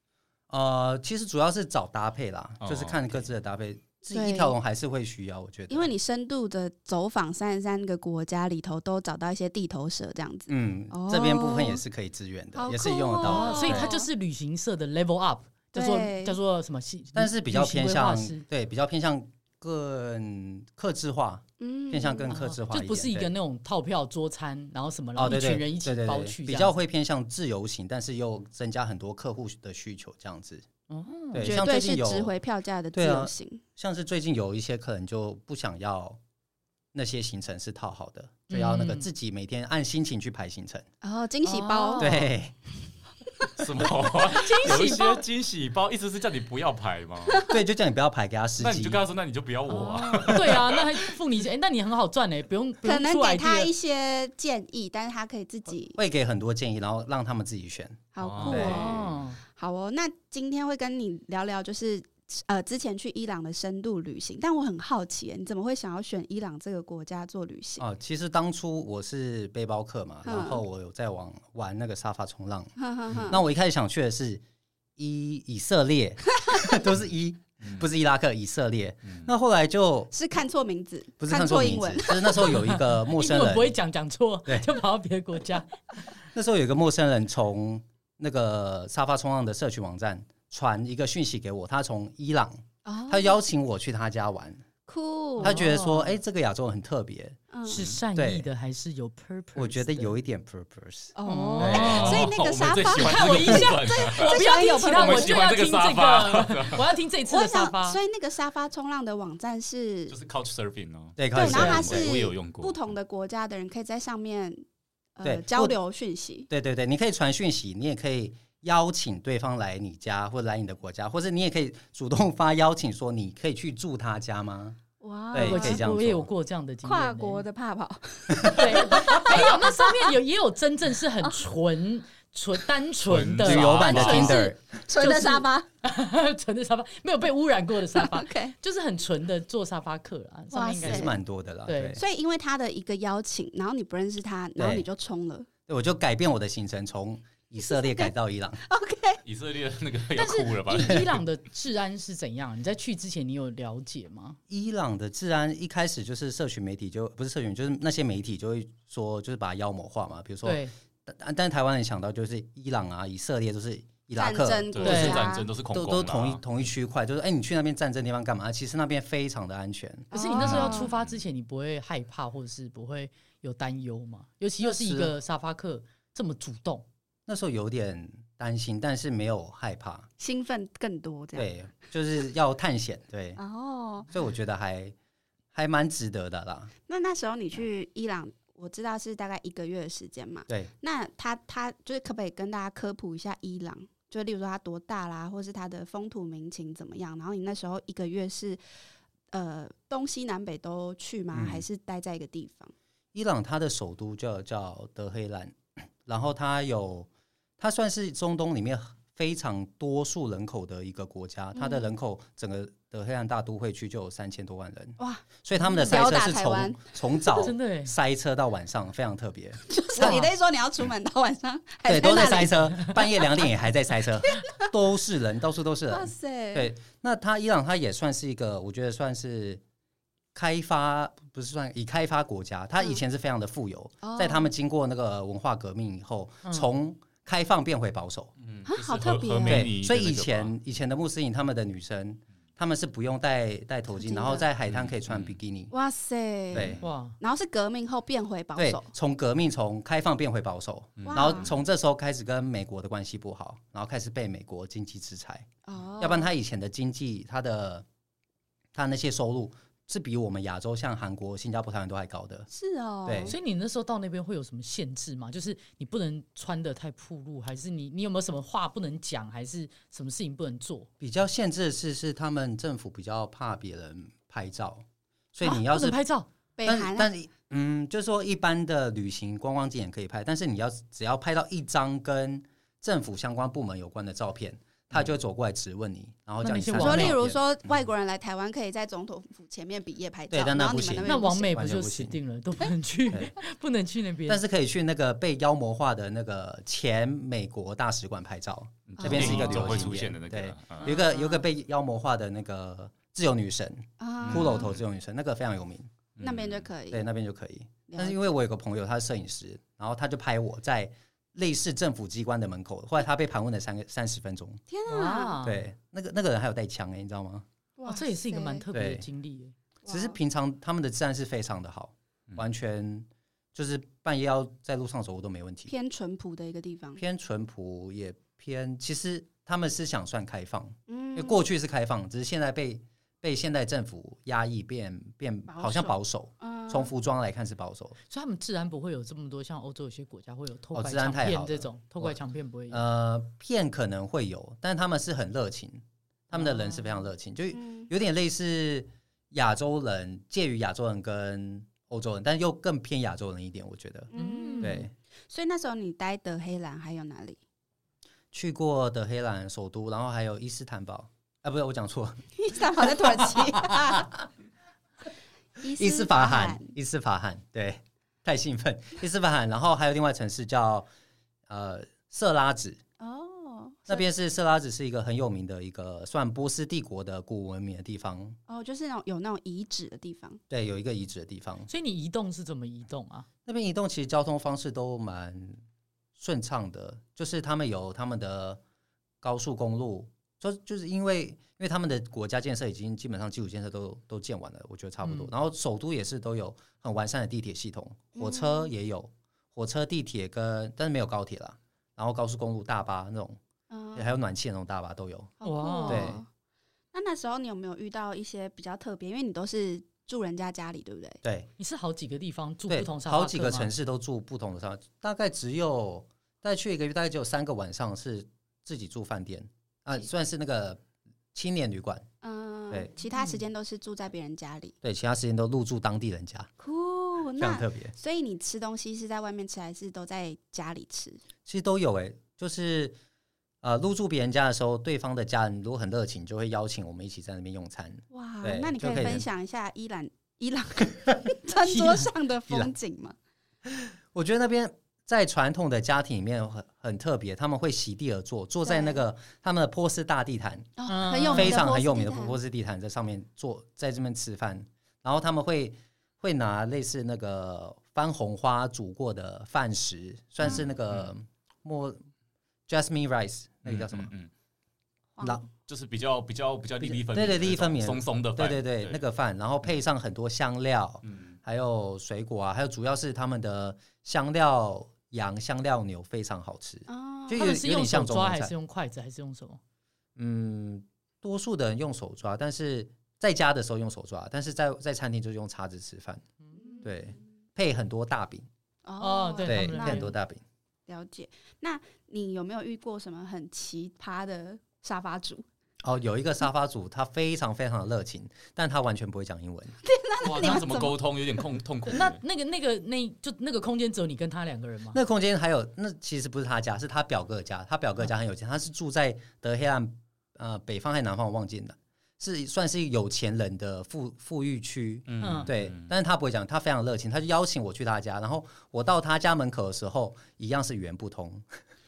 呃，其实主要是找搭配啦，哦就是看各自的搭配，是对一条龙还是会需要，我觉得。因为你深度的走访三十三个国家里头，都找到一些地头蛇这样子。嗯哦，这边部分也是可以支援的，好也是用得到酷的。哦所以对它就是旅行社的 level up，叫对做叫做什么系？但是比较偏旅行规划向师对，比较偏向更克制化，嗯偏向更克制化哦就点不是一个对那种套票桌餐，然后什么，然哦，后对一对，群人一起对对包对去这比样，较会偏向自由行，但是又增加很多客户的需求这样子。哦对，绝像最对近是值有，回票价的自对啊由行。像是最近有一些客人就不想要那些行程是套好的，就要那个嗯自己每天按心情去排行程。然后惊喜包哦，对 什么啊有一惊喜包些惊喜包，意思是叫你不要排 吗？对，就叫你不要排，给他司那你机就。跟他说，那你就不要我啊。哦对啊，那还付你钱，哎那你很好赚哎，不用不可用能出给他 idea 一些建议，但是他可以自己。会给很多建议，然后让他们自己选。好哦酷对哦！哦好哦，那今天会跟你聊聊，就是呃，之前去伊朗的深度旅行。但我很好奇欸耶，你怎么会想要选伊朗这个国家做旅行？哦，其实当初我是背包客嘛，嗯然后我有在玩玩那个沙发冲浪。哼哼哼那我一开始想去的是以以色列，都是一，嗯不是伊拉克，以色列。嗯那后来就是看错名字，不是看看错英名字文，，就是那时候有一个陌英生文不会人，讲讲错，对就跑到别的国 家。那时候有一个陌生人从那个沙发冲浪的社群网站传一个讯息给我，他从伊朗，哦他邀请我去他家玩，酷，他觉得说，哦哎，这个亚洲很特别，嗯是善意的还是有 purpose？我觉得的有一点 purpose。哦嗯，所以那个沙我们最发，喜欢这个看我一下部分啊我不要听其他，我我们喜就欢要这个听这沙个， 我要听这一次我的沙想，发所。以那个沙发冲浪的网站是就是 Couch Surfing 哦。对，对，对然后它是我也有是用过不同的国家的人可以在上面呃对交我流讯息，对对对，你可以传讯息，你也可以邀请对方来你家，或者来你的国家，或者你也可以主动发邀请说你可以去住他家吗？哇对我可以这其实样我也做有过这样的经验、跨国的怕跑，欸，对， 没有那上面有也有真正是很纯纯单纯的对旅啊游版的完全 Tinder，纯的沙发纯的沙发，没有被污染过的沙发， ，OK。就是很纯的做沙发客啊。上面哇应也该塞是蛮多的啦。对对， 所以因为他的一个邀请，然后你不认识他，然后对你就冲了对我就改变我的行程，从以色列改到伊朗。 ，OK。以色列那个要但是哭了吧？伊伊朗的治安是怎样？你在去之前你有了解吗？伊朗的治安一开始就是社群媒体就不是社群，就是那些媒体就会说，就是把它妖魔化嘛。比如说，对，但但台湾人想到就是伊朗啊、以色列都是伊拉战克，争对，国都对是家，战争，都是恐啊都攻，都同一。同一区块，就是哎、你去那边战争地方干嘛？其实那边非常的安全。可是你那时候要哦出发之前，你不会害怕或者是不会有担忧吗？尤其又是一个沙发客这么主动。那时候有点担心，但是没有害怕，兴奋更多这样。对，就是要探险，对，哦，所以我觉得还还蛮值得的啦，那那时候你去伊朗，我知道是大概一个月的时间嘛。对，那他他就是可不可以跟大家科普一下伊朗？就例如说它多大啦，或是它的风土民情怎么样？然后你那时候一个月是呃东西南北都去吗？嗯还是待在一个地方？伊朗它的首都叫叫德黑兰，然后它有，它算是中东里面非常多数人口的一个国家，它的嗯人口整个德黑兰大都会区就有三千多万人， 哇，所以他们的塞吊车打是嗯台湾从从早真的耶塞车到晚上，非常特别，就是你的意思说你要出门到晚上还对，都在那塞里？车，半夜两点也还在塞车，都是人，到处都是哇人。塞，对，那它伊朗它也算是一个，我觉得算是开发，不是算已开发国家，它以嗯前是非常的富有，哦在他们经过那个文化革命以后，嗯从开放变回保守。嗯，啊好特别美对，女，所以以前以前的穆斯林他们的女生，她们是不用戴戴头头巾巾，的然后在海滩可以穿嗯嗯比基尼。哇塞，对哇，然后是革命后变回保对守，，从革命从开放变回保守，嗯哇然后从这时候开始跟美国的关系不好，然后开始被美国经济制裁。哦，要不然他以前的经济，他的他那些收入是比我们亚洲像韩国、新加坡、台湾都还高的。是哦，对所以你那时候到那边会有什么限制吗？就是你不能穿的太暴露，还是你你有没有什么话不能讲，还是什么事情不能做？比较限制的是，是他们政府比较怕别人拍照，所以啊你要不是、能拍照，北但韩啊但是嗯，就是说一般的旅行观光景点可以拍，但是你要只要拍到一张跟政府相关部门有关的照片，他就会走过来质问你，然后那叫那你些删网说，美掉例照如片说外国人来台湾可以在总统府前面比耶拍照，对但那然后不你们行边那不王行美不完全就不死行 定了，都不能去对，不能去那但边。是可以去那个被妖魔化的那个前美国大使馆拍照。这边是一个嗯总流会行出点现的那对个，嗯有一个有一个被妖魔化的那个自由女神，啊骷髅头自由女神，那个非常有名，那边就可以，对，那边就可以。了但是因为我有个朋友，他是摄影师，然后他就拍我在类似政府机关的门口，后来他被盘问了三个三十分钟，天啊，嗯嗯哦对，那个那个人还有带枪哎，你知道吗？哇，这也是一个蛮塞特别的对经历耶。只是哇平常他们的治安是非常的好，嗯完全就是半夜要在路上走我都没问题，偏淳朴的一个地方，偏淳朴也偏，其实他们是想算开放，因为嗯，过去是开放，只是现在被被现代政府压抑，变变保好像守保守。嗯从服装来看是保守，所以他们治安不会有这么多，像欧洲有些国家会有偷哦拐治安抢太好骗了这种，偷拐抢骗不会有。呃，骗可能会有，但他们是很热情，他们的人是非常热情，就哦嗯有点类似亚洲人，介于亚洲人跟欧洲人，但又更偏亚洲人一点，我觉得。嗯，对，所以那时候你待德黑兰还有哪 里？去过的黑兰首都，然后还有伊斯坦堡，啊，不是我讲错，伊斯坦堡在土耳其， 伊斯法罕罕，伊斯法罕，对，太兴奋， 伊斯法罕，然后还有另外一城市叫呃色拉子，哦，那边是色拉子是一个很有名的一个算波斯帝国的古文明的地方，哦，就是那种有那种遗址的地方，对，有一个遗址的地方。所以你移动是怎么移动啊？那边移动其实交通方式都蛮顺畅的，就是他们有他们的高速公路，就就是因为因为他们的国家建设已经基本上基础建设都都建完了，我觉得差不多。嗯然后首都也是都有很完善的地铁系统，火车嗯也有，火车、地铁跟但是没有高铁啦，然后高速公路、大巴那种，嗯，还有暖气的那种大巴都有。好酷哦哇对。那那时候你有没有遇到一些比较特别？因为你都是住人家家里，对不对？对，你是好几个地方住对，不同沙发好几客个吗城市都住不同的沙发，大概只有大概去一个月，大概只有三个晚上是自己住饭店啊，算是那个青年旅馆，嗯，对其他时间都是住在别人家里。对，其他时间都入住当地人家，酷，非常那特别。所以你吃东西是在外面吃还是都在家里吃？其实都有诶、就是呃入住别人家的时候，对方的家人如果很热情，就会邀请我们一起在那边用餐。哇对，那你就可以可以分人享一下伊朗伊 朗餐桌上的风景吗？我觉得那边在传统的家庭里面很很特别，他们会席地而坐，坐在那对个他们的波斯大地毯。哦，很有名的非常很有名的波斯地毯波斯地毯在上面做，在这边吃饭，然后他们会会拿类似那个番红花煮过的饭食，算是那个莫 jasmine rice 那个叫什么？嗯嗯，嗯黄那就是比较比较比较粒粒分对对粒粒分明松松的对饭，对对，那个饭，然后配上很多香料，嗯还有水果啊，还有主要是他们的香料羊香料牛非常好吃，哦就他有们是有用点手像中抓国还菜是。用筷子还是用什么？嗯，多数的人用手抓，但是在家的时候用手抓，但是在在餐厅就是用叉子吃饭。嗯嗯对，配很多大饼，哦哦，对对，他们配那很边多大饼。了解。那你有没有遇过什么很奇葩的沙发主？哦，有一个沙发主，他非常非常的热情，但他完全不会讲英文。哇，你这们样怎怎么么沟通？有点痛痛苦对。那那个那个那就那个空间只有你跟他两个人吗？那空间还有，那其实不是他家，是他表哥的家。他表哥的家很有钱，他是住在德黑兰呃北方还是南方，我忘记了，是算是有钱人的富富裕区。嗯对，嗯但是他不会讲，他非常热情，他就邀请我去他家，然后我到他家门口的时候，一样是语言不通，